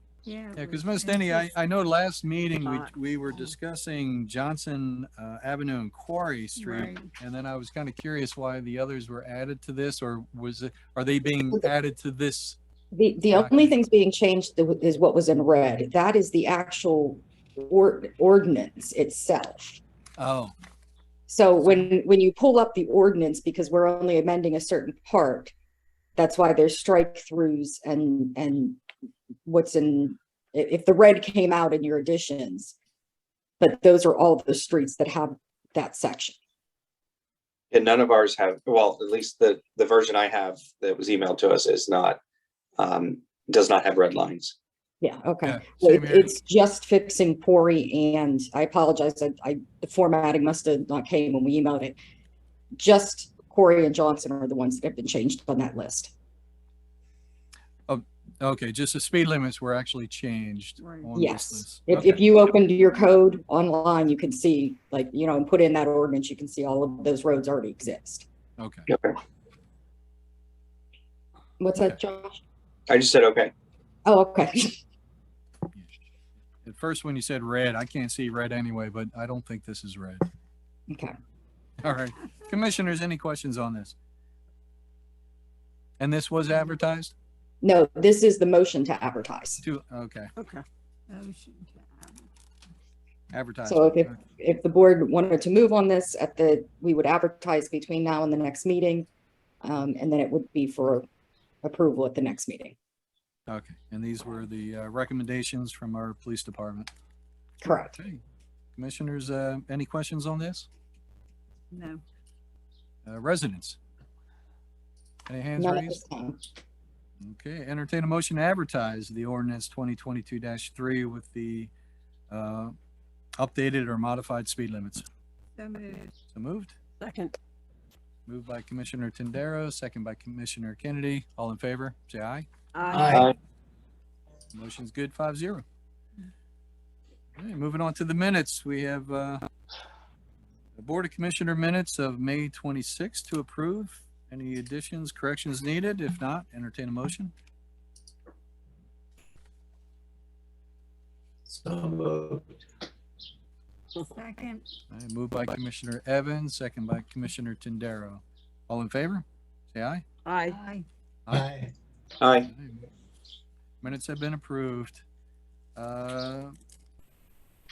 Yeah. Yeah, because Ms. Denny, I, I know last meeting, we, Thought. we were discussing Johnson uh, Avenue and Quarry Street. Right. And then I was kind of curious why the others were added to this, or was it, are they being added to this? The, the Right. only things being changed tho- is what was in red. That is the actual or, ordinance itself. Oh, So when, when you pull up the ordinance, because we're only amending a certain part, that's why there's strike throughs and, and what's in, i- if the red came out in your additions. But those are all the streets that have that section. And none of ours have, well, at least the, the version I have that was emailed to us is not, um, does not have red lines. Yeah, okay. yeah, Well, same it- here. It's just fixing Pori and I apologize, I, I, the formatting must have not came when we emailed it. Just Corey and Johnson are the ones that have been changed on that list. Okay, just the speed limits were actually changed. Right. on this Yes. list. If, Okay. if you opened your code online, you can see, like, you know, and put in that ordinance, you can see all of those roads already exist. Okay, Okay. What's that, Josh? I just said, okay. Oh, okay. at first when you said red, I can't see red anyway, but I don't think this is red. Okay. All right, commissioners, any questions on this? And this was advertised No, this is the motion to advertise. too? Okay, Okay. Motion to add. advertised. So if, if, if the board wanted to move on this at the, we would advertise between now and the next meeting. Um, and then it would be for approval at the next meeting. Okay, and these were the uh, recommendations from our police department. Correct. Okay. Commissioners, uh, any questions on this? No. Uh, Residents? Any hands None at raised? this time. Okay, entertain a motion to advertise the ordinance twenty twenty-two three with the uh, updated or modified speed limits. So moved. So moved, Second. moved by Commissioner Tendero, second by Commissioner Kennedy. All in favor, say aye. Aye. Motion's good, five zero. All right, moving on to the minutes, we have, uh, the Board of Commissioner minutes of May twenty-sixth to approve. Any additions, corrections needed? If not, entertain a motion. So moved. Second. All right, moved by Commissioner Evans, second by Commissioner Tindaro. All in favor? Say aye. Aye. Aye. Aye. Aye. Minutes have been approved. Uh,